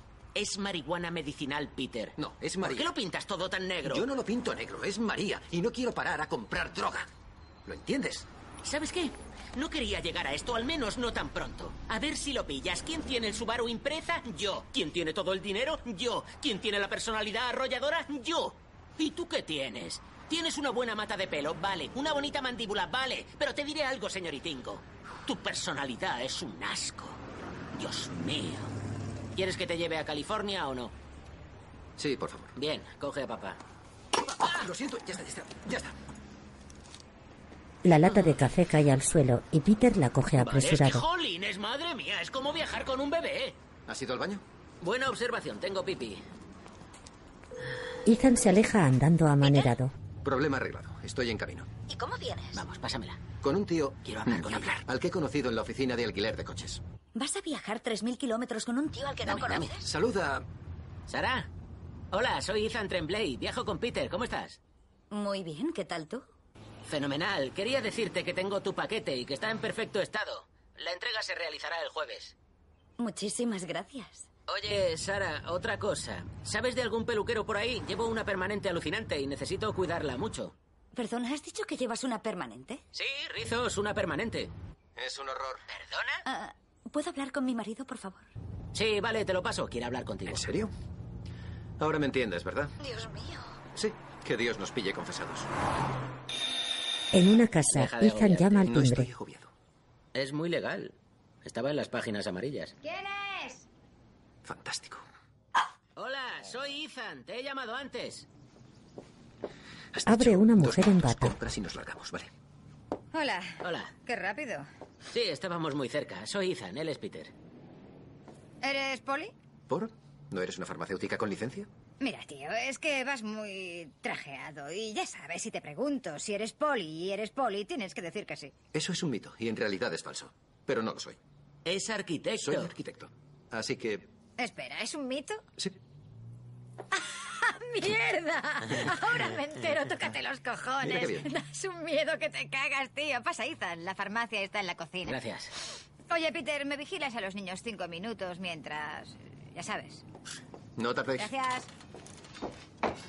Es marihuana medicinal, Peter. No, es ¿Por qué María. lo pintas todo tan negro? Yo no lo pinto negro, es María. Y no quiero parar a comprar droga. ¿Lo entiendes? ¿Sabes qué? No quería llegar a esto, al menos no tan pronto. A ver si lo pillas. ¿Quién tiene el Subaru impresa? Yo. ¿Quién tiene todo el dinero? Yo. ¿Quién tiene la personalidad arrolladora? Yo. ¿Y tú qué tienes? Tienes una buena mata de pelo, vale. Una bonita mandíbula, vale. Pero te diré algo, señoritingo. Tu personalidad es un asco. Dios mío. ¿Quieres que te lleve a California o no? Sí, por favor. Bien, coge a papá. Ah. Lo siento, ya está, ya está. Ya está. La lata Ah. de café cae al suelo y Peter la coge Vale, es que apresurado. jolines, madre mía, es como viajar con un bebé. ¿eh? ¿Has ido al baño? Buena observación, tengo pipí. Ethan se aleja andando amanerado. Problema arreglado. Estoy en camino. ¿Y cómo vienes? Vamos, pásamela. Con un tío... Quiero hablar Mm, con ni ella. Al que he conocido en la oficina de alquiler de coches. ¿Vas a viajar 3.000 kilómetros con un tío al que no Ah, Dame, dame. conoces? Saluda... Sara. Hola, soy Ethan Tremblay. Viajo con Peter. ¿Cómo estás? Muy bien, ¿qué tal tú? Fenomenal. Quería decirte que tengo tu paquete y que está en perfecto estado. La entrega se realizará el jueves. Muchísimas gracias. Oye, Sara, otra cosa. ¿Sabes de algún peluquero por ahí? Llevo una permanente alucinante y necesito cuidarla mucho. Perdona, ¿has dicho que llevas una permanente? Sí, rizos, una permanente. Es un horror. ¿Perdona? Ah, ¿Puedo hablar con mi marido, por favor? Sí, vale, te lo paso. Quiere hablar contigo. ¿En serio? Ahora me entiendes, ¿verdad? Dios mío. Sí. Que Dios nos pille confesados. En una casa, Deja de Ethan agobiarte. llama al No estoy timbre. agobiado. Es muy legal. Estaba en las páginas amarillas. ¿Quién es? Fantástico. Hola, soy Ethan. Te he llamado antes. Has Abre dicho, una dos mujer en minutos, bata. Compras y nos largamos, ¿vale? Hola. Hola. Qué rápido. Sí, estábamos muy cerca. Soy Ethan. Él es Peter. ¿Eres poli? ¿Por? ¿No eres una farmacéutica con licencia? Mira, tío, es que vas muy trajeado y ya sabes, si te pregunto si eres poli y eres poli, tienes que decir que sí. Eso es un mito y en realidad es falso. Pero no lo soy. Es arquitecto. Soy arquitecto. Así que, Espera, ¿es un mito? sí. ¡Mierda! Ahora me entero, tócate los Mira cojones. qué bien. Das un miedo que te cagas, tío. Pasa, Ethan, la farmacia está en la cocina. Gracias. Oye, Peter, me vigilas a los niños cinco minutos mientras... Ya sabes. No tardéis. Gracias.